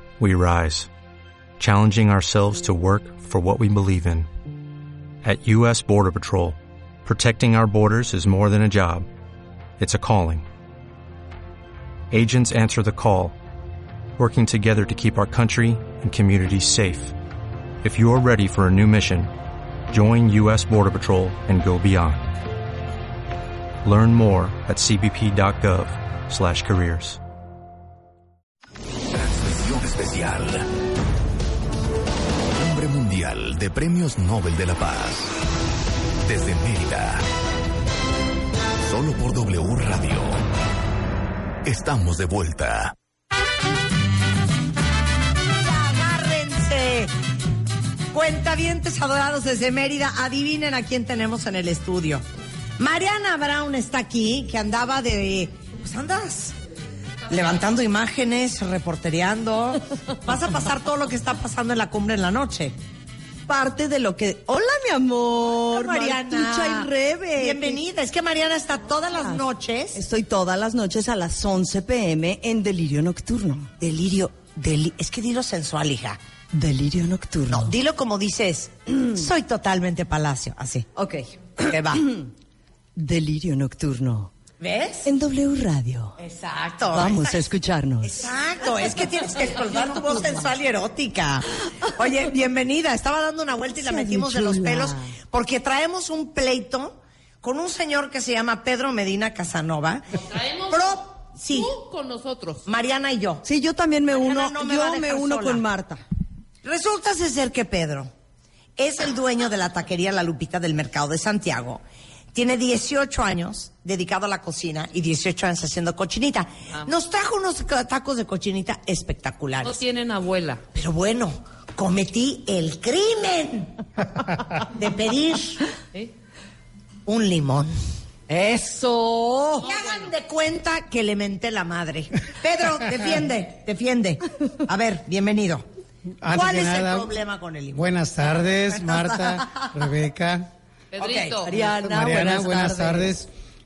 we rise, challenging ourselves to work for what we believe in. At U.S. Border Patrol, protecting our borders is more than a job, it's a calling. Agents answer the call, working together to keep our country and communities safe. If you're ready for a new mission, join U.S. Border Patrol and go beyond. Learn more at cbp.gov slash careers. Transmisión especial. Cumbre Mundial de Premios Nobel de la Paz. Desde Mérida. Solo por W Radio. Estamos de vuelta. Agárrense. Cuentavientes adorados desde Mérida, adivinen a quién tenemos en el estudio. Mariana Brown está aquí, que andaba de. Pues andas levantando imágenes, reportereando. Vas a pasar todo lo que está pasando en la cumbre en la noche. parte de lo que. Hola, mi amor. Martucha Mariana. y Rebe. Bienvenida. Es que Mariana está todas las noches. Estoy todas las noches a las 11 pm en Delirio Nocturno. Delirio, deli- es que dilo sensual, hija. Delirio Nocturno. No, dilo como dices, soy totalmente palacio, así. Ok. Te va. Delirio Nocturno. ¿Ves? En W Radio. Exacto. Vamos a escucharnos. Exacto, es que tienes que explotar tu voz sensual y erótica. Oye, bienvenida. Estaba dando una vuelta y la Seas mi metimos de los chula. pelos porque traemos un pleito con un señor que se llama Pedro Medina Casanova. Traemos Pro, sí, tú con nosotros. Mariana y yo. Sí, yo también me Mariana uno. no me va a yo dejar me uno sola. con Marta. Resulta ser que Pedro es el dueño de la taquería La Lupita del Mercado de Santiago. Tiene 18 años dedicado a la cocina y 18 años haciendo cochinita. Nos trajo unos ca- tacos de cochinita Ah. No espectaculares. tienen abuela. Pero bueno, cometí el crimen de pedir ¿eh? un limón. Eso. Que hagan de cuenta que le menté la madre. Pedro, defiende, defiende. A ver, bienvenido. Antes ¿Cuál que es nada, el problema con el limón? Buenas tardes, Marta, Rebeca, Pedrito. Ok, Mariana, Mariana, buenas, buenas tardes.